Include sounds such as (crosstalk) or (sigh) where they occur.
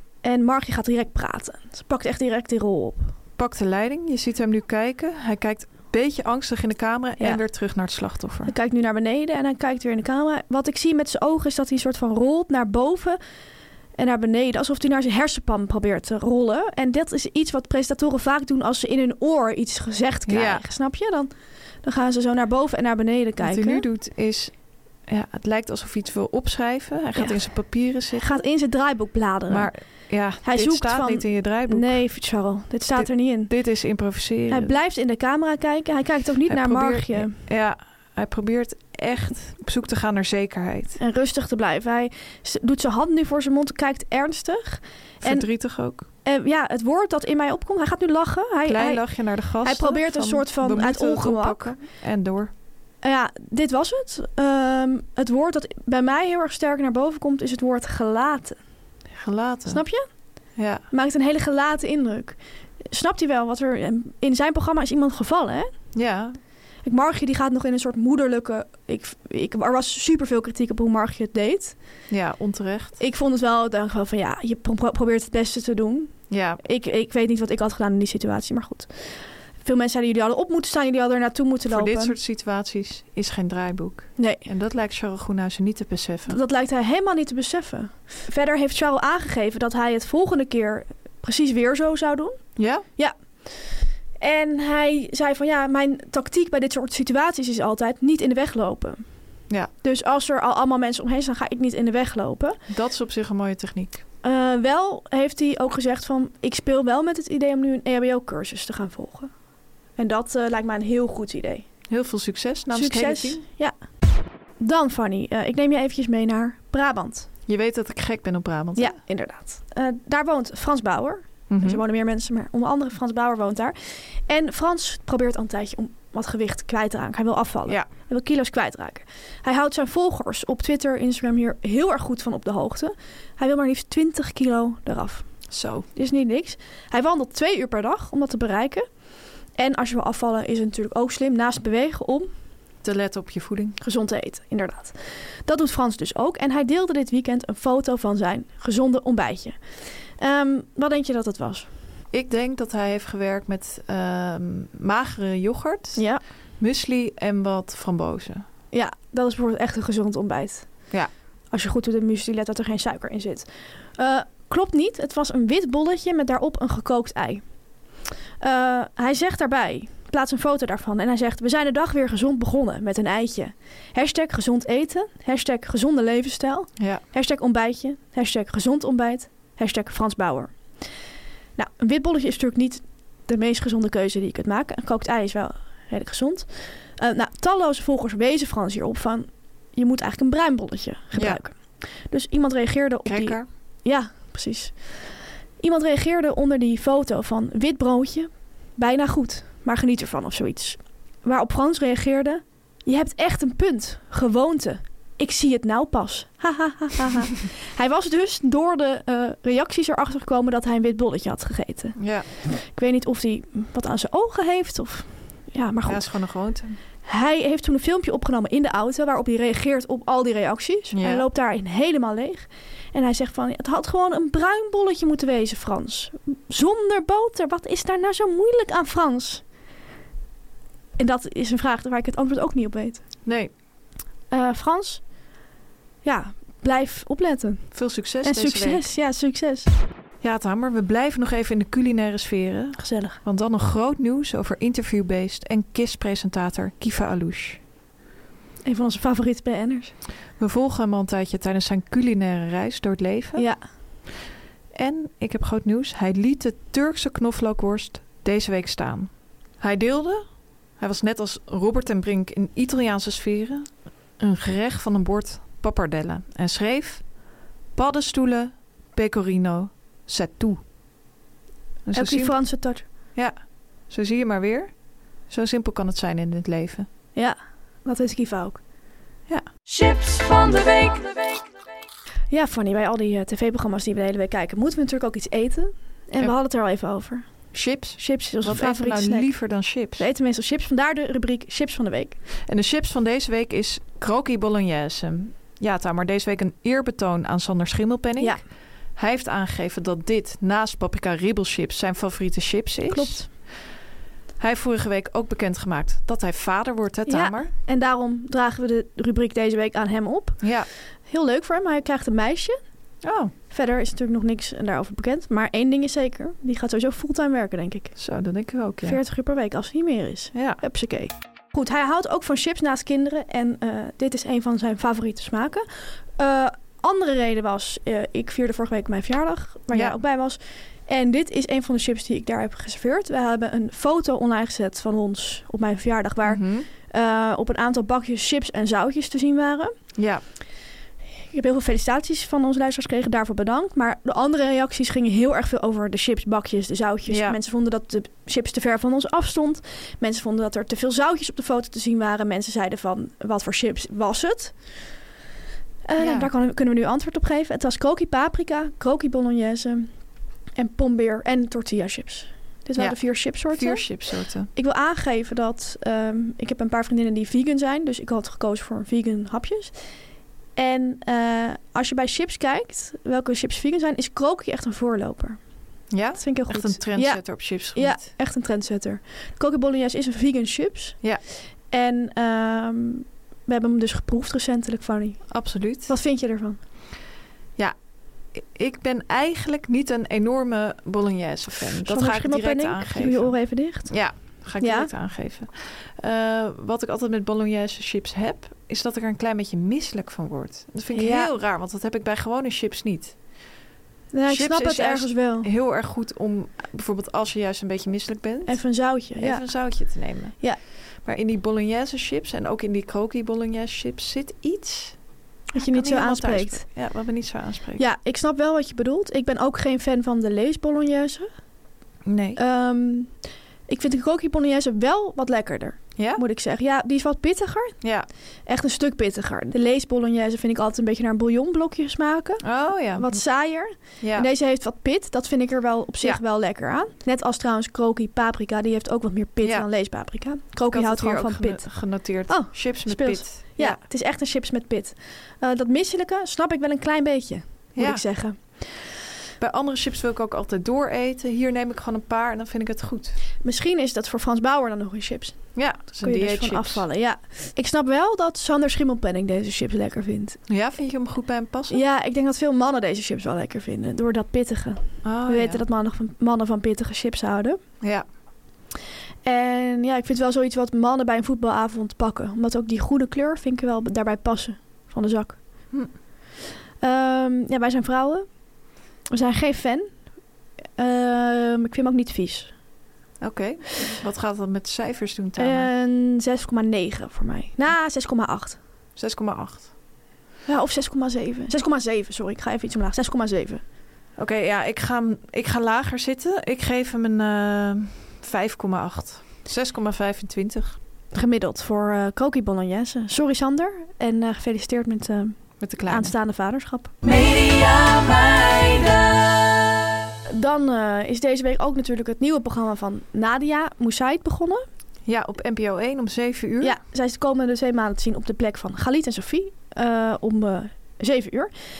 En Margie gaat direct praten. Ze pakt echt direct die rol op. Pak de leiding. Je ziet hem nu kijken. Hij kijkt een beetje angstig in de camera Ja. en weer terug naar het slachtoffer. Hij kijkt nu naar beneden en hij kijkt weer in de camera. Wat ik zie met zijn ogen is dat hij een soort van rolt naar boven en naar beneden. Alsof hij naar zijn hersenpan probeert te rollen. En dat is iets wat presentatoren vaak doen als ze in hun oor iets gezegd Ja. krijgen. Snap je? Dan, dan gaan ze zo naar boven en naar beneden kijken. Wat hij nu doet is... Ja, het lijkt alsof hij iets wil opschrijven. Hij gaat Ja. in zijn papieren Hij zitten. gaat in zijn draaiboek bladeren. Maar ja, Hij dit zoekt staat van- niet in je draaiboek. nee, Charles, dit staat Dit- er niet in. Dit is improviseren. Hij blijft in de camera kijken. Hij kijkt ook niet Hij naar probeert- Margje. Ja, hij probeert echt op zoek te gaan naar zekerheid. En rustig te blijven. Hij s- doet zijn hand nu voor zijn mond, kijkt ernstig. Verdrietig ook. En ja, het woord dat in mij opkomt, hij gaat nu lachen. Hij, Klein hij- lachje naar de gasten. hij probeert een soort van we uit moeten het ongemak. oppakken. En door. Ja, dit was het. Ehm, het woord dat bij mij heel erg sterk naar boven komt, is het woord gelaten. Gelaten. Snap je? Ja, Maakt een hele gelaten indruk. Snapt hij wel wat er... In zijn programma is iemand gevallen, hè? ja. Kijk, Margje die gaat nog in een soort moederlijke... Ik, ik, er was superveel kritiek op hoe Margje het deed. ja onterecht. Ik vond het wel... Ik dacht wel van ja, je pro- probeert het beste te doen. Ja, Ik, ik weet niet wat ik had gedaan in die situatie, maar goed. Veel mensen zeiden, jullie hadden op moeten staan, jullie hadden er naartoe moeten voor lopen. dit soort situaties is geen draaiboek. Nee, En dat lijkt Charles Groenhuizen niet te beseffen. dat lijkt hij helemaal niet te beseffen. Verder heeft Charles aangegeven dat hij het volgende keer precies weer zo zou doen. Ja? En hij zei van ja, mijn tactiek bij dit soort situaties is altijd niet in de weg lopen. Ja. Dus als er al allemaal mensen omheen staan, ga ik niet in de weg lopen. Dat is op zich een mooie techniek. Eh, wel heeft hij ook gezegd van ik speel wel met het idee om nu een EHBO-cursus te gaan volgen. En dat eh, lijkt mij een heel goed idee. Heel veel succes namens het hele Succes. team. Ja. Dan Fanny, eh, ik neem je eventjes mee naar Brabant. Je weet dat ik gek ben op Brabant. hè? Ja, inderdaad. Eh, daar woont Frans Bauer. Mhm. Dus er wonen meer mensen, maar onder andere Frans Bauer woont daar. En Frans probeert al een tijdje om wat gewicht kwijt te raken. Hij wil afvallen. Ja. Hij wil kilo's kwijtraken. Hij houdt zijn volgers op Twitter, Instagram hier heel erg goed van op de hoogte. Hij wil maar liefst 20 kilo eraf. Zo. Dit is niet niks. Hij wandelt twee uur per dag om dat te bereiken. En als je wil afvallen is het natuurlijk ook slim naast bewegen om Te letten op je voeding. gezond te eten. Inderdaad. Dat doet Frans dus ook. En hij deelde dit weekend een foto van zijn gezonde ontbijtje. Ehm, wat denk je dat dat was? Ik denk dat hij heeft gewerkt met ehm, magere yoghurt, Ja. muesli en wat frambozen. Ja, dat is bijvoorbeeld echt een gezond ontbijt. Ja. Als je goed doet de muesli, let dat er geen suiker in zit. Eh, klopt niet. Het was een wit bolletje met daarop een gekookt ei. Eh, hij zegt daarbij, plaats een foto daarvan en hij zegt... We zijn de dag weer gezond begonnen met een eitje. Hashtag gezond eten, hashtag gezonde levensstijl, Ja, hashtag ontbijtje, hashtag gezond ontbijt, hashtag Frans Bauer. Nou, een wit bolletje is natuurlijk niet de meest gezonde keuze die je kunt maken. Een kookt ei is wel redelijk gezond. Eh, nou, talloze volgers wezen Frans hierop van... je moet eigenlijk een bruin bolletje gebruiken. Dus iemand reageerde op die... cracker. Ja, precies. Iemand reageerde onder die foto van wit broodje, bijna goed, maar geniet ervan of zoiets. Waarop Frans reageerde, je hebt echt een punt, gewoonte. Ik zie het nou pas. (laughs) Ha, ha, ha, ha, ha. hij was dus door de eh, reacties erachter gekomen dat hij een wit bolletje had gegeten. Ja, Ik weet niet of hij wat aan zijn ogen heeft of... Ja, maar dat goed. is gewoon een gewoonte. Hij heeft toen een filmpje opgenomen in de auto waarop hij reageert op al die reacties. Ja. Hij loopt daarin helemaal leeg. En hij zegt van, het had gewoon een bruin bolletje moeten wezen, Frans. Zonder boter. Wat is daar nou zo moeilijk aan, Frans? En dat is een vraag waar ik het antwoord ook niet op weet. Nee, Eh, Frans, ja, blijf opletten. veel succes en deze succes, ja, succes. week. Ja, Tamer, we blijven nog even in de culinaire sferen. Gezellig. Want dan nog groot nieuws over interviewbeest en KISS-presentator Kiva Alouche. Een van onze favoriete BN'ers. Oh. We volgen hem al een tijdje tijdens zijn culinaire reis door het leven. Ja, En ik heb groot nieuws. Hij liet de Turkse knoflookworst deze week staan. Hij deelde, hij was net als Robert en Brink in Italiaanse sferen, een gerecht van een bord pappardellen. En schreef paddenstoelen, pecorino, set toe. En zo, Ook die zie, Franse touch. zo zie je maar weer. Zo simpel kan het zijn in het leven. Ja, dat is Kiva ook. Chips van de week. Ja, Fanny, bij al die eh, tv-programma's die we de hele week kijken, moeten we natuurlijk ook iets eten. En Ja. we hadden het er al even over. Chips. Chips is onze Wat eten we favoriete nou snack. liever dan chips? We eten meestal chips, vandaar de rubriek Chips van de Week. En de chips van deze week is croquis bolognese. Ja, Tamar, deze week een eerbetoon aan Sander Schimmelpenning. Ja. Hij heeft aangegeven dat dit naast paprika ribbelchips zijn favoriete chips is. Klopt. Hij heeft vorige week ook bekendgemaakt dat hij vader wordt, hè Ja. Tamer? En daarom dragen we de rubriek deze week aan hem op. Ja. Heel leuk voor hem, hij krijgt een meisje. Oh, Verder is natuurlijk nog niks daarover bekend. Maar één ding is zeker, die gaat sowieso fulltime werken, denk ik. zo, dat denk ik ook, ja. 40 uur per week, als het niet meer is. Ja, Hupsakee. Goed, hij houdt ook van chips naast kinderen. En eh, dit is een van zijn favoriete smaken. Eh, andere reden was, eh, ik vierde vorige week mijn verjaardag, waar Ja. jij ook bij was. En dit is een van de chips die ik daar heb geserveerd. We hebben een foto online gezet van ons op mijn verjaardag, waar Mhm. eh, op een aantal bakjes chips en zoutjes te zien waren. ja. Ik heb heel veel felicitaties van onze luisteraars gekregen, daarvoor bedankt. Maar de andere reacties gingen heel erg veel over de chips, bakjes, de zoutjes. Ja. Mensen vonden dat de chips te ver van ons afstond. Mensen vonden dat er te veel zoutjes op de foto te zien waren. Mensen zeiden van, wat voor chips was het? Eh, Ja. nou, daar kan- kunnen we nu antwoord op geven. Het was kroki paprika, kroki bolognese en pombeer en tortilla chips. Dit waren Ja. de vier chipsoorten. vier chipsoorten. Ik wil aangeven dat ehm, ik heb een paar vriendinnen die vegan zijn. Dus ik had gekozen voor vegan hapjes. En eh, als je bij chips kijkt, welke chips vegan zijn, is krookje echt een voorloper. Ja? Dat vind ik heel Echt goed. een Ja, trendsetter op chipsgebied. ja, echt een trendsetter. Krookje bolognese is een vegan chips. Ja. En ehm, we hebben hem dus geproefd recentelijk, Fanny. absoluut. Wat vind je ervan? Ik ben eigenlijk niet een enorme bolognese fan. Dat Sander ga ik direct Schimmelpenninck, aangeven. Doe je oren even dicht. Ja, ga ik Ja. direct aangeven. Eh, wat ik altijd met bolognese chips heb, is dat ik er een klein beetje misselijk van word. Dat vind ik Ja. heel raar, want dat heb ik bij gewone chips niet. Ja, ik Chips snap is het juist- ergens wel. Heel erg goed om bijvoorbeeld als je juist een beetje misselijk bent, even, Even een zoutje. ja. een zoutje te nemen. Ja. Maar in die bolognese chips en ook in die croquis bolognese chips zit iets Dat je niet zo kan helemaal thuis aanspreekt. bij- Ja, wat me niet zo aanspreekt. Ja, ik snap wel wat je bedoelt. Ik ben ook geen fan van de lees bolognese. Nee. Ehm, ik vind de croquis bolognese wel wat lekkerder, ja? moet ik zeggen. Ja, die is wat pittiger. Ja. Echt een stuk pittiger. De lees bolognese vind ik altijd een beetje naar een bouillonblokje smaken. Oh ja. Wat saaier. En Ja. deze heeft wat pit. Dat vind ik er wel op zich Ja. wel lekker aan. Net als trouwens croquis paprika. Die heeft ook wat meer pit Ja. dan lees paprika. Ik had Croquis het houdt hier gewoon van ook geno- pit. genoteerd. Oh, chips met speels. pit. Ja, het is echt een chips met pit. Eh, dat misselijke snap ik wel een klein beetje, moet Ja. ik zeggen. Bij andere chips wil ik ook altijd dooreten. Hier neem ik gewoon een paar en dan vind ik het goed. Misschien is dat voor Frans Bauer dan nog een chips. Ja, dat is een kun je dus dieetchips. van afvallen. Ja. Ik snap wel dat Sander Schimmelpenning deze chips lekker vindt. Ja, vind je hem goed bij hem passen? Ja, ik denk dat veel mannen deze chips wel lekker vinden. Door dat pittige. Oh, We weten ja. dat mannen van, mannen van pittige chips houden. Ja, En ja, ik vind het wel zoiets wat mannen bij een voetbalavond pakken. Omdat ook die goede kleur vind ik wel daarbij passen. Van de zak. Hm. Ehm, ja, wij zijn vrouwen. We zijn geen fan. Ehm, ik vind hem ook niet vies. oké. Wat gaat dat met cijfers doen, Eh. Tana? En 6,9 voor mij. Nou, Na 6,8. 6,8. Ja, of 6,7. 6,7, sorry. Ik ga even iets omlaag. 6,7. Oké, ja, ik ga, hem- ik ga lager zitten. Ik geef hem een eh 5,8. 6,25 Gemiddeld voor eh Croquis Bolognese. Sorry Sander. En eh, gefeliciteerd met eh met de kleine. aanstaande vaderschap. Media meiden. Dan eh, is deze week ook natuurlijk het nieuwe programma van Nadia Moussaid begonnen. Ja, op NPO 1 om 7 uur. Ja, zij is de komende twee maanden te zien op de plek van Galit en Sophie. eh, om eh 7 uur.